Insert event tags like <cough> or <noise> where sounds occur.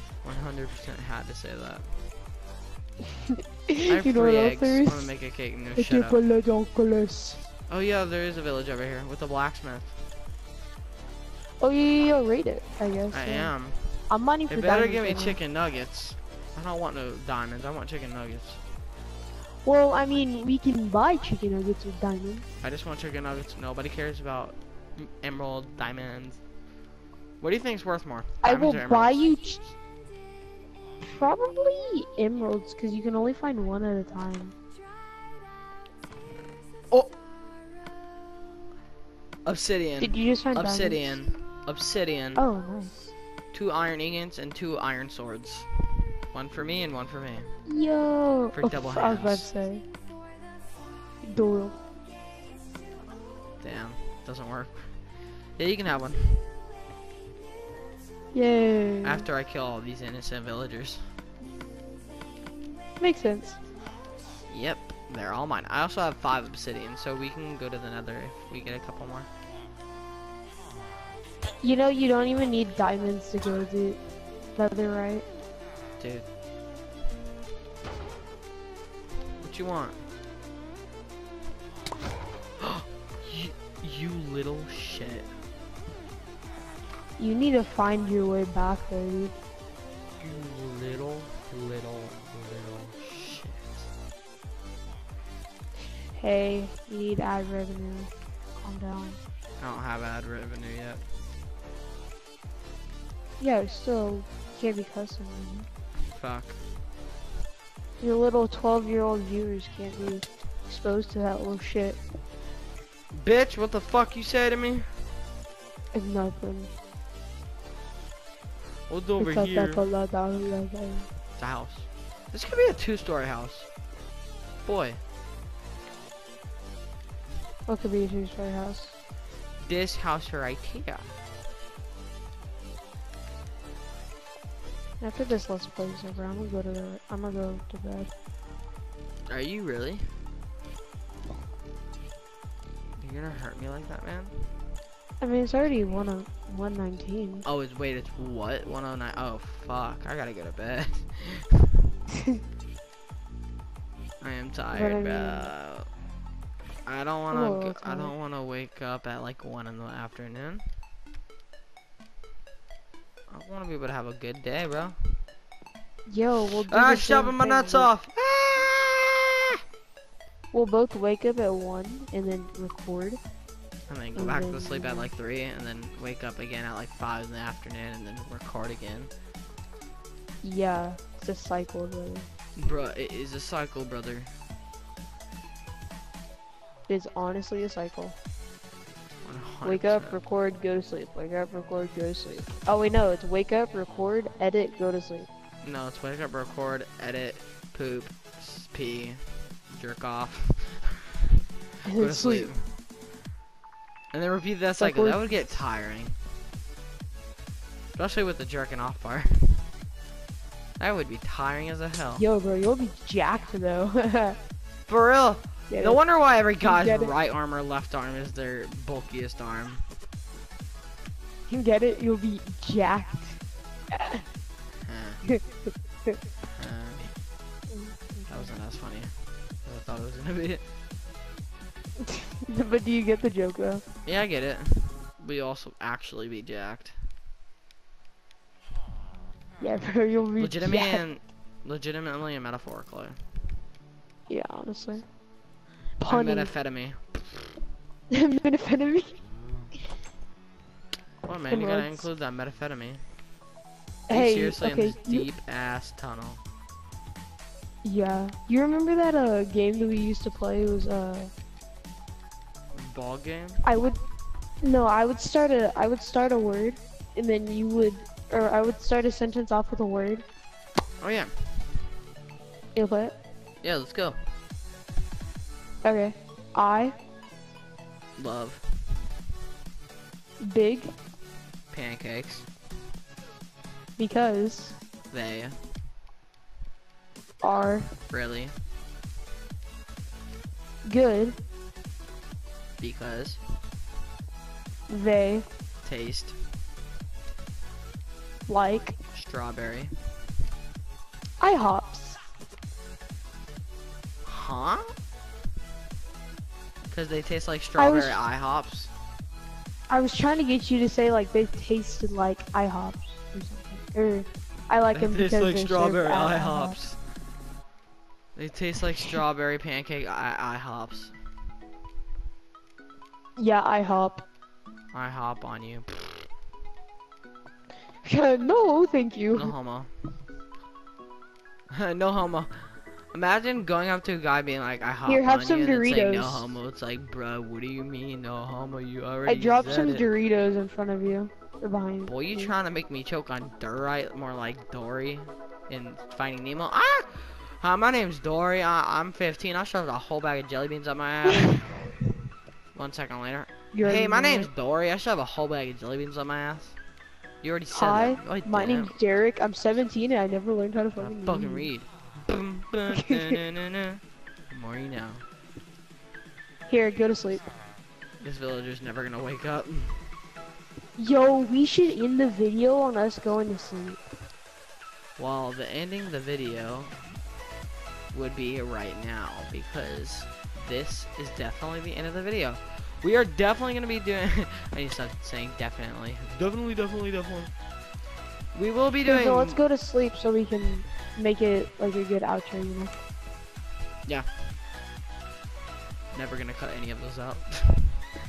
100% had to say that. <laughs> I have you know three eggs. I'm gonna make a cake. No, The shut up. Diplodocus. Oh yeah, there is a village over here with a blacksmith. Oh yeah, yeah, yeah, rate it. I guess. I yeah. am. I'm mining for They better give me chicken nuggets. I don't want no diamonds. I want chicken nuggets. Well, I mean, we can buy chicken nuggets with diamonds. I just want chicken nuggets. Nobody cares about emerald diamonds. What do you think's worth more? I will buy you ch- probably emeralds because you can only find one at a time. Oh. Obsidian. Did you just find diamonds? Obsidian. Obsidian. Oh, nice. Two iron ingots and two iron swords. One for me and one for me. Yo. For double I was about to say. Dual. Damn, doesn't work. Yeah, you can have one. Yay. After I kill all these innocent villagers. Makes sense. Yep, they're all mine. I also have five obsidian, so we can go to the nether if we get a couple more. You know, you don't even need diamonds to go to nether, right? Dude. What you want? <gasps> you, you little shit. You need to find your way back there, dude. You little, little, little shit. Hey, you need ad revenue. Calm down. I don't have ad revenue yet. Yeah, still, can't be cussing. Fuck. Your little 12 year old viewers can't be exposed to that little shit. Bitch, what the fuck you say to me? It's nothing. What's over It's here? like that, like that, like that. It's a house. This could be a two-story house. Boy, What could be a two story house? this house right here. After this let's play is over, I'm gonna go to the, I'm gonna go to bed. Are you really? You're gonna hurt me like that, man? I mean, it's already one 119. Oh, it's wait, it's what? 109. Oh, fuck. I gotta go to bed. <laughs> <laughs> I am tired, mean- bro. I don't wanna. Go, I don't wanna wake up at like one in the afternoon. I wanna be able to have a good day, bro. Yo, we'll do Ah, the shoving my nuts off. Ah! We'll both wake up at 1 and then record. And then go And back to sleep at like three, and then wake up again at like five in the afternoon, and then record again. Yeah, it's a cycle, brother. Bruh, it is a cycle, brother. It's honestly a cycle. 100%. Wake up, record, go to sleep. Wake up, record, go to sleep. Oh wait, no, it's wake up, record, edit, go to sleep. No, it's wake up, record, edit, poop, pee, jerk off, <laughs> go to sleep. sleep. And then repeat that cycle. That would get tiring. Especially with the jerking off part. <laughs> That would be tiring as a hell. Yo, bro, you'll be jacked though. <laughs> For real. Get No it? wonder why every guy's right arm or left arm is their bulkiest arm. You can get it? You'll be jacked. That wasn't as funny as I thought it was gonna be. <laughs> but do you get the joke though? Yeah, I get it. We also actually be jacked. Yeah, bro, you'll be Legitimately jacked. and legitimately and metaphorically. Yeah, honestly. Punny. methamphetamine. <laughs> Methamphetamine. Well, man, you gotta include that methamphetamine. Be Hey, seriously okay, in this you- deep ass tunnel. Yeah. You remember that uh game that we used to play? It was uh Ball game? I would no, I would start a I would start a word and then you would or I would start a sentence off with a word. Oh yeah. You'll play it? Yeah, let's go. Okay. I Love big pancakes. because They are really good. because They taste like strawberry. IHOPs. Huh? Because they taste like strawberry IHOPs. I was trying to get you to say like they tasted like IHOPs or something. Or I like them They because taste like they're strawberry at IHOPs. They taste like strawberry pancake I IHOPs. Yeah, IHOP. I hop on you. <laughs> no, thank you. No homo. <laughs> no homo. Imagine going up to a guy being like, I hop Here, have on some you, then saying no homo. It's like, bro, what do you mean no homo? You already I dropped some it. Doritos in front of you. Or behind Boy, you trying to make me choke on Durite more like Dory in Finding Nemo? Ah! Hi, my name's Dory. I I'm 15. I shoved a whole bag of jelly beans up my ass. <laughs> One second later. You already hey, my name's. Dory. I shove a whole bag of jelly beans up my ass. You already said Hi, that. Oh, my didn't. name's Derek. I'm 17 and I never learned how to I fucking, fucking read. Boom, boom, na-na-na-na. <laughs> The more you know. Here, go to sleep. This villager's never gonna wake up. Yo, we should end the video on us going to sleep. Well, the ending of the video would be right now because this is definitely the end of the video. We are definitely gonna be doing. <laughs> I need to stop saying definitely. Definitely, definitely, definitely. We will be doing. So let's go to sleep so we can make it like a good outro, you know? Yeah. Never gonna cut any of those out.